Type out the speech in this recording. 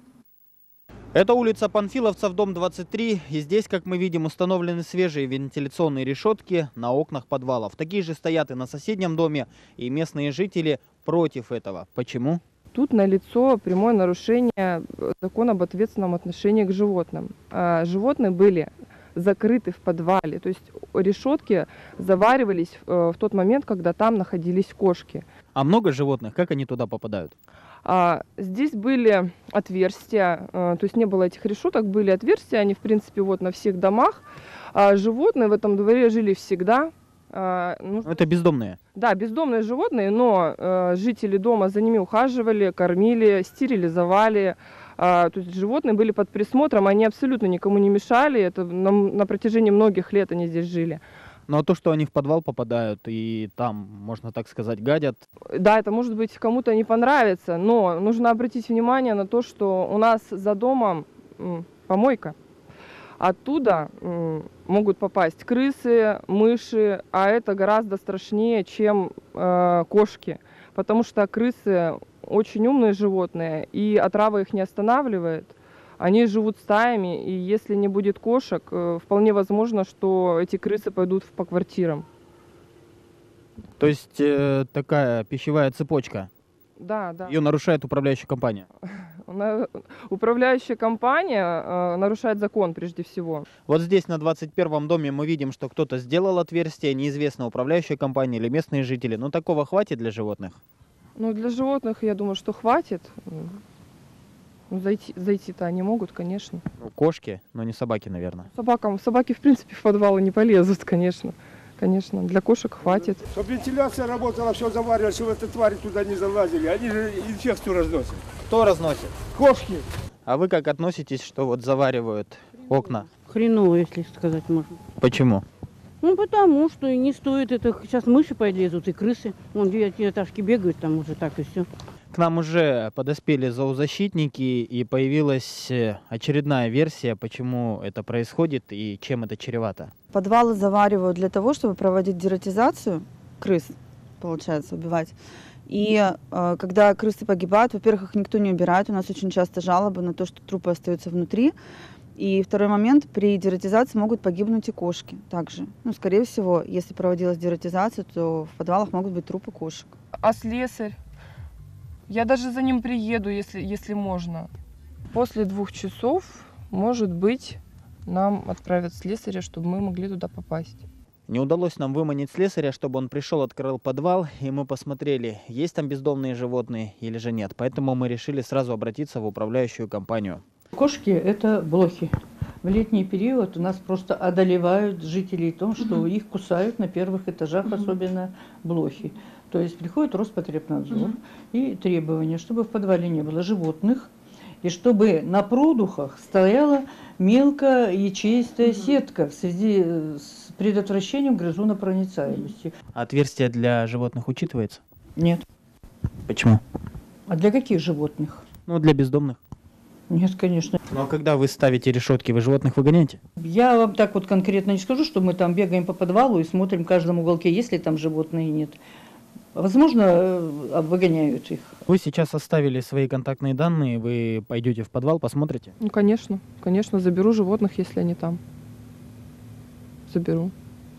Это улица Панфиловцев, дом 23. И здесь, как мы видим, установлены свежие вентиляционные решетки на окнах подвалов. Такие же стоят и на соседнем доме, и местные жители против этого. Почему? Тут налицо прямое нарушение закона об ответственном отношении к животным. А, животные были закрыты в подвале, то есть решетки заваривались э, в тот момент, когда там находились кошки. А много животных? Как они туда попадают? А, здесь были отверстия, а, то есть не было этих решеток, были отверстия, они в принципе вот на всех домах. А животные в этом дворе жили всегда. А, ну, Это бездомные? Да, бездомные животные, но жители дома за ними ухаживали, кормили, стерилизовали. То есть животные были под присмотром, они абсолютно никому не мешали, это на, на протяжении многих лет они здесь жили. Но то, что они в подвал попадают и там, можно так сказать, гадят. Да, это может быть кому-то не понравится, но нужно обратить внимание на то, что у нас за домом помойка. Оттуда могут попасть крысы, мыши, а это гораздо страшнее, чем э, кошки, потому что крысы очень умные животные, и отрава их не останавливает. Они живут стаями, и если не будет кошек, э, вполне возможно, что эти крысы пойдут по квартирам. То есть э, такая пищевая цепочка? Да, да. Ее нарушает управляющая компания? Управляющая компания э, нарушает закон прежде всего. Вот здесь на 21-м доме мы видим, что кто-то сделал отверстие, неизвестно, управляющая компания или местные жители. Но такого хватит для животных? Ну, для животных, я думаю, что хватит. Ну, зайти, зайти-то они могут, конечно. Ну, кошки, но не собаки, наверное. Собакам, собаки, в принципе, в подвалы не полезут, конечно. Конечно, для кошек хватит. Чтобы вентиляция работала, все заваривалось, чтобы эти твари туда не залазили. Они же инфекцию разносят. Кто разносит? Кошки. А вы как относитесь, что вот заваривают окна? Хреново, если сказать можно. Почему? Ну, потому что не стоит это. Сейчас мыши подлезут и крысы. Вон девятиэтажки бегают там уже так и все. К нам уже подоспели зоозащитники и появилась э, очередная версия, почему это происходит и чем это чревато. Подвалы заваривают для того, чтобы проводить дератизацию крыс, получается, убивать. И э, когда крысы погибают, во-первых, их никто не убирает. У нас очень часто жалобы на то, что трупы остаются внутри. И второй момент, при дератизации могут погибнуть и кошки также. Ну, скорее всего, если проводилась дератизация, то в подвалах могут быть трупы кошек. А слесарь? Я даже за ним приеду, если, если можно. После двух часов, может быть, нам отправят слесаря, чтобы мы могли туда попасть. Не удалось нам выманить слесаря, чтобы он пришел, открыл подвал, и мы посмотрели, есть там бездомные животные или же нет. Поэтому мы решили сразу обратиться в управляющую компанию. Кошки – это блохи. В летний период у нас просто одолевают жителей том, что угу. их кусают на первых этажах, угу. особенно блохи. То есть приходит Роспотребнадзор угу. и требования, чтобы в подвале не было животных, и чтобы на продухах стояла мелкая ячеистая угу. сетка в связи с предотвращением грызунопроницаемости. Отверстие для животных учитывается? Нет. Почему? А для каких животных? Ну, для бездомных. Нет, конечно. Ну а когда вы ставите решетки, вы животных выгоняете? Я вам так вот конкретно не скажу, что мы там бегаем по подвалу и смотрим в каждом уголке, есть ли там животные или нет. Возможно, э, выгоняют их. Вы сейчас оставили свои контактные данные, вы пойдете в подвал, посмотрите? Ну, конечно, конечно, заберу животных, если они там. Заберу.